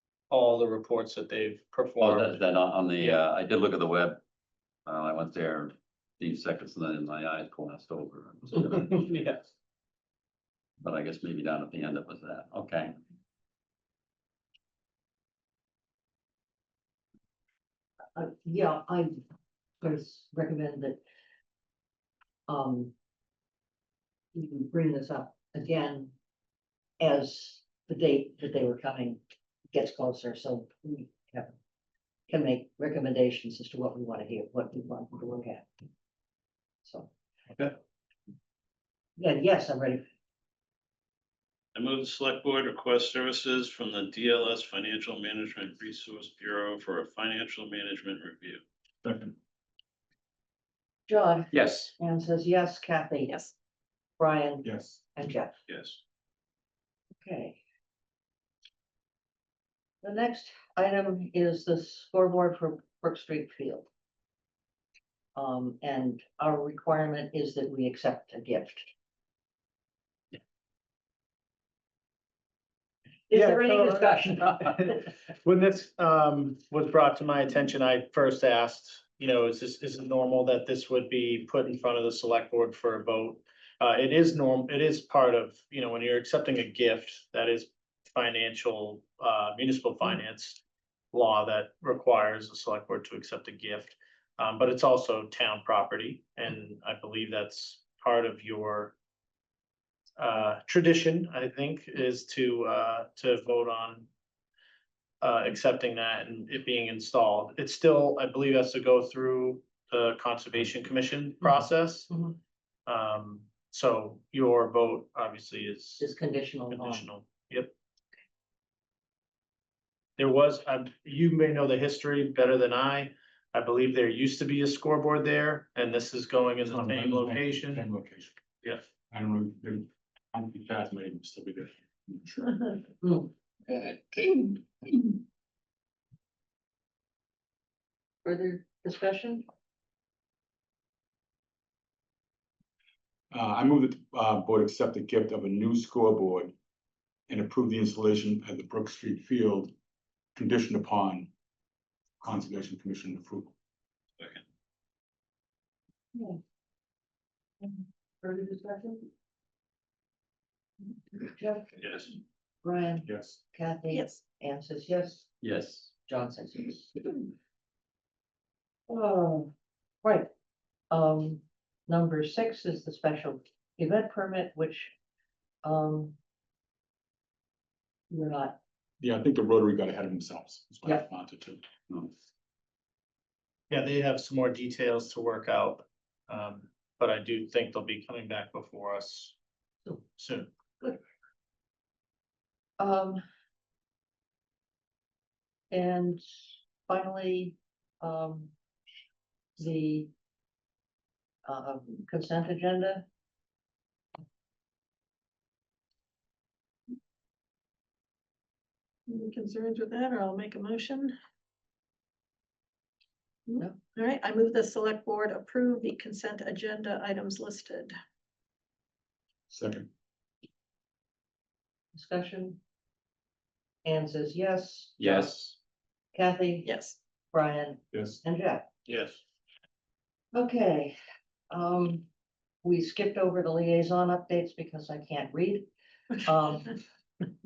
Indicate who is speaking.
Speaker 1: All the reports that they've
Speaker 2: well,
Speaker 1: performed.
Speaker 2: Oh, that, that on on the, uh, I did look at the web. Uh, I went there, few seconds, and then my eyes glassed over.
Speaker 1: Yes.
Speaker 2: But I guess maybe down at the end it was that, okay.
Speaker 3: Uh, yeah, I first recommend that. Um. You can bring this up again. As the date that they were coming gets closer, so we have. Can make recommendations as to what we want to hear, what we want to look at. So.
Speaker 2: Okay.
Speaker 3: Yeah, yes, I'm ready.
Speaker 4: I move the select board request services from the DLS Financial Management Resource Bureau for a financial management review.
Speaker 5: Second.
Speaker 3: John,
Speaker 2: Yes.
Speaker 3: Anne says yes, Kathy.
Speaker 6: Yes.
Speaker 3: Brian
Speaker 5: Yes.
Speaker 3: and Jeff.
Speaker 4: Yes.
Speaker 3: Okay. The next item is the scoreboard for Brook Street Field. Um, and our requirement is that we accept a gift. Is
Speaker 1: Yeah,
Speaker 3: there any
Speaker 1: so- uh,
Speaker 3: discussion?
Speaker 1: When this um was brought to my attention, I first asked, you know, is this, is it normal that this would be put in front of the select board for a vote? Uh, it is norm, it is part of, you know, when you're accepting a gift, that is financial, uh, municipal finance. Law that requires the select board to accept a gift, um, but it's also town property, and I believe that's part of your. Uh, tradition, I think, is to uh, to vote on uh, accepting that and it being installed. It still, I believe, has to go through the Conservation Commission process.
Speaker 3: Mhm.
Speaker 1: Um, so your vote obviously is
Speaker 3: Just conditional on,
Speaker 1: conditional, yep. There was, um, you may know the history better than I. I believe there used to be a scoreboard there and this is going in the same location.
Speaker 5: Same location.
Speaker 1: Yeah.
Speaker 5: I don't know, they're, I'm fast, maybe still be there.
Speaker 3: Hmm. further discussion?
Speaker 5: Uh, I move that the uh, board accept the gift of a new scoreboard and approve the installation at the Brook Street Field conditioned upon Conservation Commission approval.
Speaker 3: Further discussion? Jeff,
Speaker 4: Yes.
Speaker 3: Brian,
Speaker 5: Yes.
Speaker 3: Kathy.
Speaker 6: Yes.
Speaker 3: Anne says yes.
Speaker 2: Yes.
Speaker 3: John says yes. Oh, right. Um, number six is the special event permit, which, um. We're not,
Speaker 5: Yeah, I think the Rotary got ahead of themselves. is what I
Speaker 3: Yep.
Speaker 5: wanted to-
Speaker 1: Yeah, they have some more details to work out. Um, but I do think they'll be coming back before us
Speaker 3: Cool.
Speaker 1: soon.
Speaker 3: um. And finally, um. The. Uh, consent agenda.
Speaker 6: Any concerns with that, or I'll make a motion?
Speaker 3: No.
Speaker 6: All right, I move the select board approve the consent agenda items listed.
Speaker 5: Second,
Speaker 3: Discussion? Anne says yes.
Speaker 2: Yes.
Speaker 3: Kathy?
Speaker 6: Yes.
Speaker 3: Brian
Speaker 5: yes.
Speaker 3: and Jack.
Speaker 4: Yes.
Speaker 3: Okay, um, we skipped over the liaison updates because I can't read. Um,